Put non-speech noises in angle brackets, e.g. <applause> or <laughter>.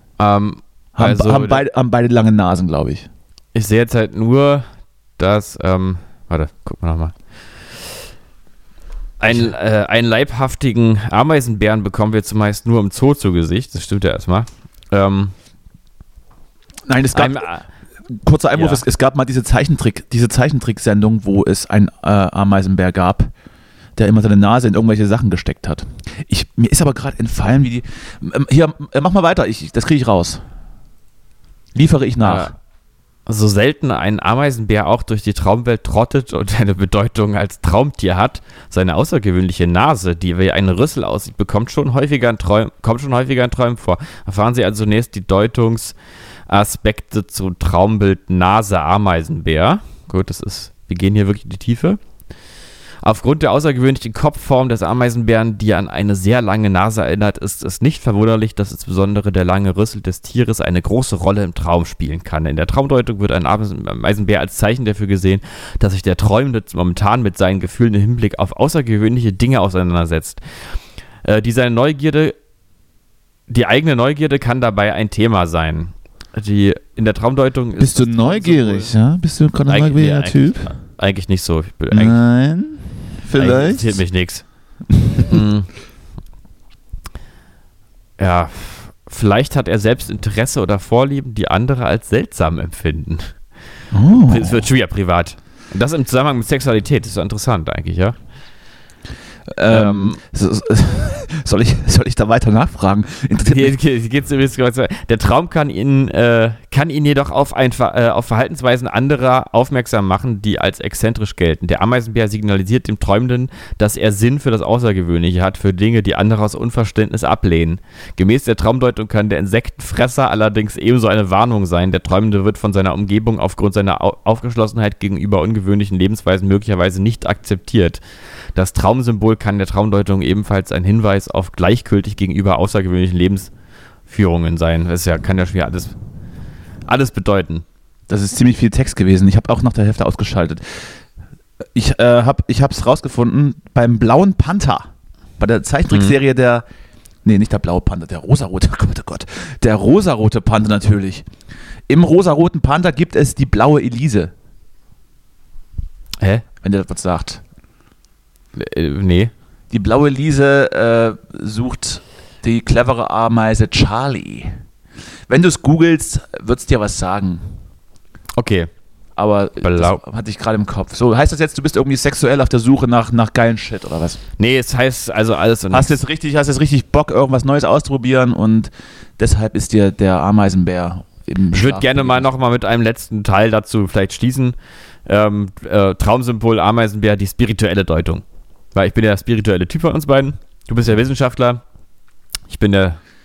Ähm, Haben, also, haben, beide, haben beide lange Nasen, glaube ich. ich sehe jetzt halt nur, dass, ähm, warte, gucken wir nochmal. Einen, äh, einen leibhaftigen Ameisenbären bekommen wir zumeist nur im Zoo zu Gesicht. Das stimmt ja erstmal. Ähm, Nein, es gab, einem, kurzer Einwurf, Ja. es, es gab mal diese Zeichentrick, diese Zeichentricksendung, wo es einen äh, Ameisenbär gab, der immer seine Nase in irgendwelche Sachen gesteckt hat. Ich, mir ist aber gerade entfallen, wie die. Ähm, hier, äh, mach mal weiter, ich, das kriege ich raus. Liefere ich nach. Ja. So selten ein Ameisenbär auch durch die Traumwelt trottet und eine Bedeutung als Traumtier hat, seine außergewöhnliche Nase, die wie ein Rüssel aussieht, bekommt schon häufiger in Träumen, kommt schon häufiger in Träumen vor. Erfahren Sie also zunächst die Deutungsaspekte zu Traumbild Nase Ameisenbär. Gut, das ist, wir gehen hier wirklich in die Tiefe. Aufgrund der außergewöhnlichen Kopfform des Ameisenbären, die an eine sehr lange Nase erinnert, ist es nicht verwunderlich, dass insbesondere der lange Rüssel des Tieres eine große Rolle im Traum spielen kann. In der Traumdeutung wird ein Ameisenbär als Zeichen dafür gesehen, dass sich der Träumende momentan mit seinen Gefühlen im Hinblick auf außergewöhnliche Dinge auseinandersetzt. Äh, die seine Neugierde, die eigene Neugierde kann dabei ein Thema sein. Die in der Traumdeutung ist Bist du das- neugierig, ja? Bist du ein Eigentlich- nee, neugieriger eigentlich- Typ? Eigentlich nicht so. Ich bin, eigentlich, Nein. Eigentlich Vielleicht. interessiert mich nichts. Hm. <laughs> Ja, vielleicht hat er selbst Interesse oder Vorlieben, die andere als seltsam empfinden. Oh. Es wird schon wieder privat. Und Das im Zusammenhang mit Sexualität ist so interessant eigentlich, ja? Ähm, so- <laughs> so- soll, ich, soll ich da weiter nachfragen? Interessiert Hier, mich. hier geht's übrigens ganz weit. Der Traum kann ihn, äh, kann ihn jedoch auf, ein, Ver- äh, auf Verhaltensweisen anderer aufmerksam machen, die als exzentrisch gelten. Der Ameisenbär signalisiert dem Träumenden, dass er Sinn für das Außergewöhnliche hat, für Dinge, die andere aus Unverständnis ablehnen. Gemäß der Traumdeutung kann der Insektenfresser allerdings ebenso eine Warnung sein. Der Träumende wird von seiner Umgebung aufgrund seiner Au Aufgeschlossenheit gegenüber ungewöhnlichen Lebensweisen möglicherweise nicht akzeptiert. Das Traumsymbol kann der Traumdeutung ebenfalls ein Hinweis auf gleichgültig gegenüber außergewöhnlichen Lebensführungen sein. Das ist ja, kann ja schon wieder alles, alles bedeuten. Das ist ziemlich viel Text gewesen. Ich habe auch nach der Hälfte ausgeschaltet. Ich äh, habe es rausgefunden beim Blauen Panther. Bei der Zeichentrickserie der. Nee, nicht der blaue Panther, der rosarote. <laughs> Gott, oh Gott. Der rosarote Panther natürlich. Im rosaroten Panther gibt es die blaue Elise, Hä? wenn ihr das was sagt. Äh, nee. Die blaue Elise äh, sucht die clevere Ameise Charlie. Wenn du es googelst, wird es dir was sagen. Okay. aber Blau- das hatte ich gerade im Kopf. So, heißt das jetzt, du bist irgendwie sexuell auf der Suche nach, nach geilen Shit oder was? Nee, es heißt also alles und Hast jetzt richtig, hast jetzt richtig Bock, irgendwas Neues auszuprobieren und deshalb ist dir der Ameisenbär im Ich würde gerne mal nochmal mit einem letzten Teil dazu vielleicht schließen. Ähm, äh, Traumsymbol Ameisenbär, die spirituelle Deutung. Weil ich bin ja der spirituelle Typ von uns beiden. Du bist der Wissenschaftler. Ich bin der